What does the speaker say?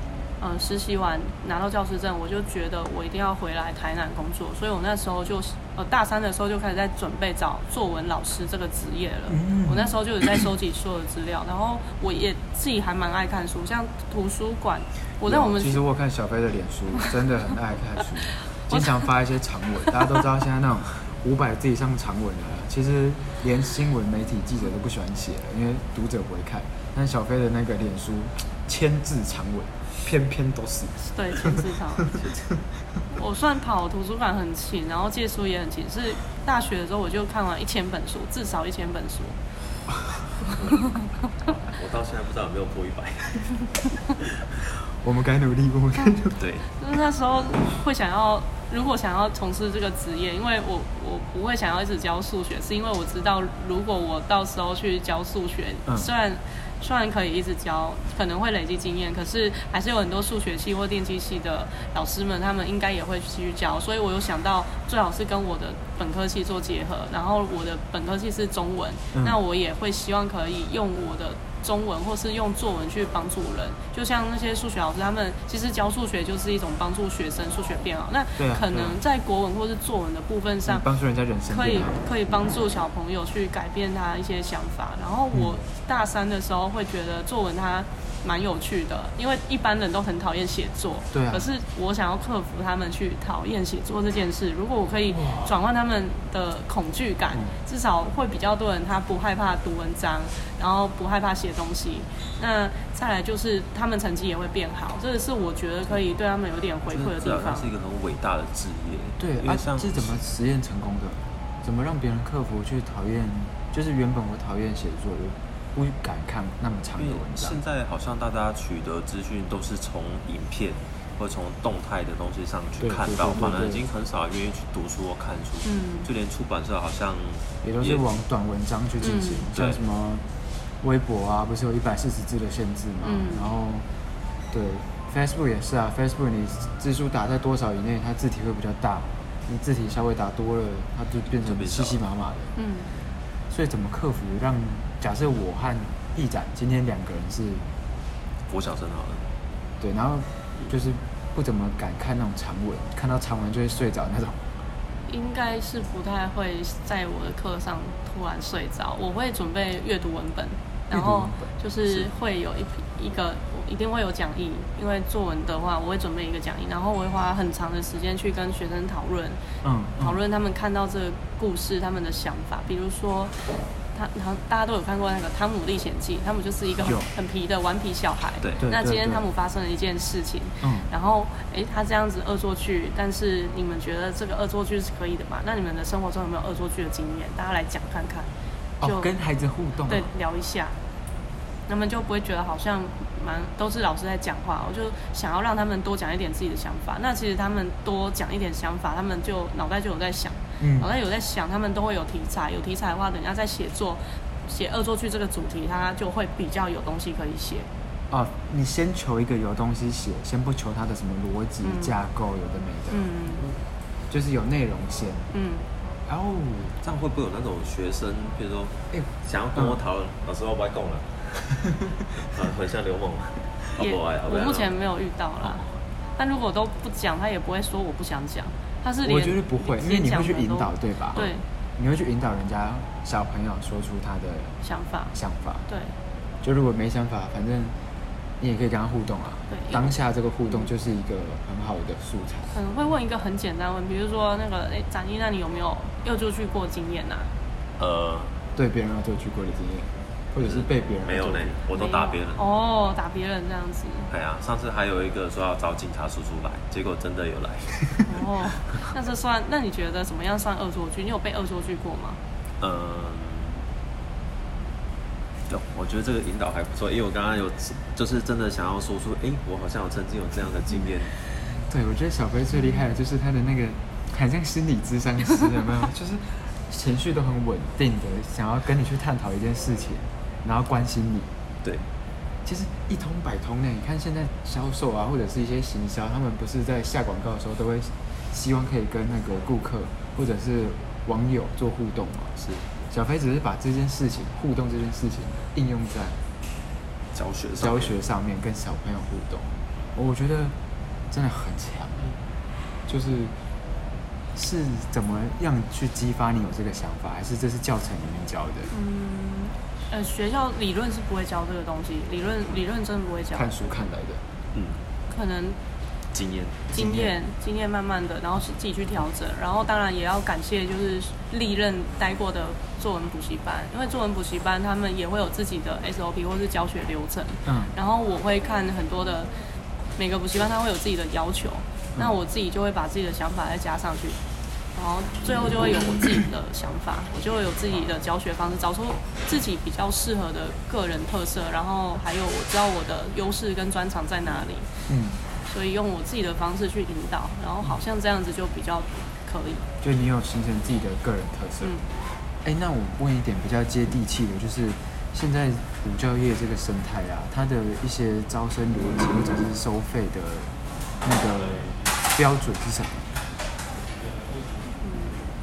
嗯，实习完拿到教师证，我就觉得我一定要回来台南工作，所以我那时候就呃大三的时候就开始在准备找作文老师这个职业了。嗯我那时候就有在收集所有的资料，然后我也自己还蛮爱看书，像图书馆，我在我们其实我看小飞的脸书，真的很爱看 书，经常发一些长文，大家都知道现在那种五百字以上长文的，其实连新闻媒体记者都不喜欢写了，因为读者不会看，但小飞的那个脸书千字长文，偏偏都是，对签字场。我算跑图书馆很勤，然后借书也很勤，是大学的时候我就看完一千本书，至少一千本书。我到现在不知道有没有破一百。我们该努力，我们该努力， 对，就是那时候会想要，如果想要从事这个职业，因为我我不会想要一直教数学，是因为我知道如果我到时候去教数学，嗯虽然虽然可以一直教，可能会累积经验，可是还是有很多数学系或电机系的老师们，他们应该也会继续教，所以我有想到最好是跟我的本科系做结合，然后我的本科系是中文，嗯那我也会希望可以用我的中文或是用作文去帮助人，就像那些数学老师，他们其实教数学就是一种帮助学生数学变好。那对啊可对啊能在国文或是作文的部分上，帮助人家人生啊可变以好。可以帮助小朋友去改变他一些想法。然后我大三的时候会觉得作文它蛮有趣的，因为一般人都很讨厌写作，对啊可是我想要克服他们去讨厌写作这件事。如果我可以转换他们的恐惧感嗯，至少会比较多人他不害怕读文章，然后不害怕写东西。那再来就是他们成绩也会变好，这个是我觉得可以对他们有点 回馈的至地少啊它方。是一个很伟大的职业。对，因啊为，像是怎么实验成功的？怎么让别人克服去讨厌？就是原本我讨厌写作，我不敢看那么长的因为文章现。在好像大家取得资讯都是从影片或从动态的东西上对去看对到，对对反而对已经很少愿意去读书或看书。嗯就连出版社好像也都是往短文章去进行，嗯像对什么微博啊，不是有一百四十字的限制嘛？嗯然后对 Facebook 也是啊，Facebook 你字数打在多少以内，它字体会比较大，你字体稍微打多了，它就变成就变小稀了稀麻麻的。嗯所以怎么克服让？假设我和易展今天两个人是国小生好了，对，然后就是不怎么敢看那种长文，看到长文就会睡着那种。应该是不太会在我的课上突然睡着，我会准备阅读文本，阅读文本然后就是是会有一批一个一定会有讲义，因为作文的话我会准备一个讲义，然后我会花很长的时间去跟学生讨论，嗯，嗯讨论他们看到这个故事他们的想法，比如说。他，然后大家都有看过那个《汤姆历险记》，汤姆就是一个很有很皮的顽皮小孩。对对那对今天对汤姆发生了一件事情，嗯，然后，诶，他这样子恶作剧，但是你们觉得这个恶作剧是可以的吗？那你们的生活中有没有恶作剧的经验？大家来讲看看，就、哦，跟孩子互动、啊，对聊一下，他们就不会觉得好像蛮都是老师在讲话。我就想要让他们多讲一点自己的想法。那其实他们多讲一点想法，他们就脑袋就有在想，嗯脑袋有在想，他们都会有题材。有题材的话，等一下在写作写恶作剧这个主题，他就会比较有东西可以写。哦，你先求一个有东西写，先不求它的什么逻辑嗯架构，有的没的，嗯就是有内容先。嗯，哦，这样会不会有那种学生，比如说哎、想要跟我讨论，老师我不爱讲了， 啊，很像流氓，我也不爱，啊我目前没有遇到啦哦。但如果都不讲，他也不会说我不想讲。他是连我觉得不会，因为你会去引导，对吧？啊哦对，你会去引导人家小朋友说出他的想法，想法。对就如果没想法，反正你也可以跟他互动啊。对当下这个互动就是一个很好的素材。可能会问一个很简单的问题，比如说那个，哎，展毅，那你有没有又就去过经验呐、啊呃，对别人要做去过的经验，或者是被别人没有做呢，我都没打有别人。哦，打别人这样子，哎呀，上次还有一个说要找警察叔叔来，结果真的有来。 哦，那这算？那你觉得怎么样算恶作剧？你有被恶作剧过吗？嗯，有，我觉得这个引导还不错，因为我刚刚有就是真的想要说出，哎、我好像有曾经有这样的经验。对，我觉得小飞最厉害的就是他的那个，很像心理智商师，有 没有？就是情绪都很稳定的，想要跟你去探讨一件事情，然后关心你。嗯对，其实一通百通呢，你看现在销售啊，或者是一些行销，他们不是在下广告的时候都会希望可以跟那个顾客或者是网友做互动嘛。是小飞只是把这件事情互动这件事情应用在教学上教面学上面跟小朋友互动，我觉得真的很强，欸就是是怎么样去激发你有这个想法，还是这是教程里面教的？嗯，呃，学校理论是不会教这个东西，理论理论真的不会教，看书看来的，嗯，可能经验经验经验慢慢的，然后是自己去调整，然后当然也要感谢就是历任待过的作文补习班，因为作文补习班他们也会有自己的 SOP 或是教学流程，嗯，然后我会看很多的每个补习班，它会有自己的要求，那我自己就会把自己的想法再加上去，然后最后就会有我自己的想法，我就会有自己的教学方式，找出自己比较适合的个人特色，然后还有我知道我的优势跟专长在哪里，嗯，所以用我自己的方式去引导，然后好像这样子就比较可以，就你有形成自己的个人特色。嗯。哎、那我问一点比较接地气的，就是现在补教业这个生态啊，它的一些招生逻辑或者是收费的那个标准是什么？嗯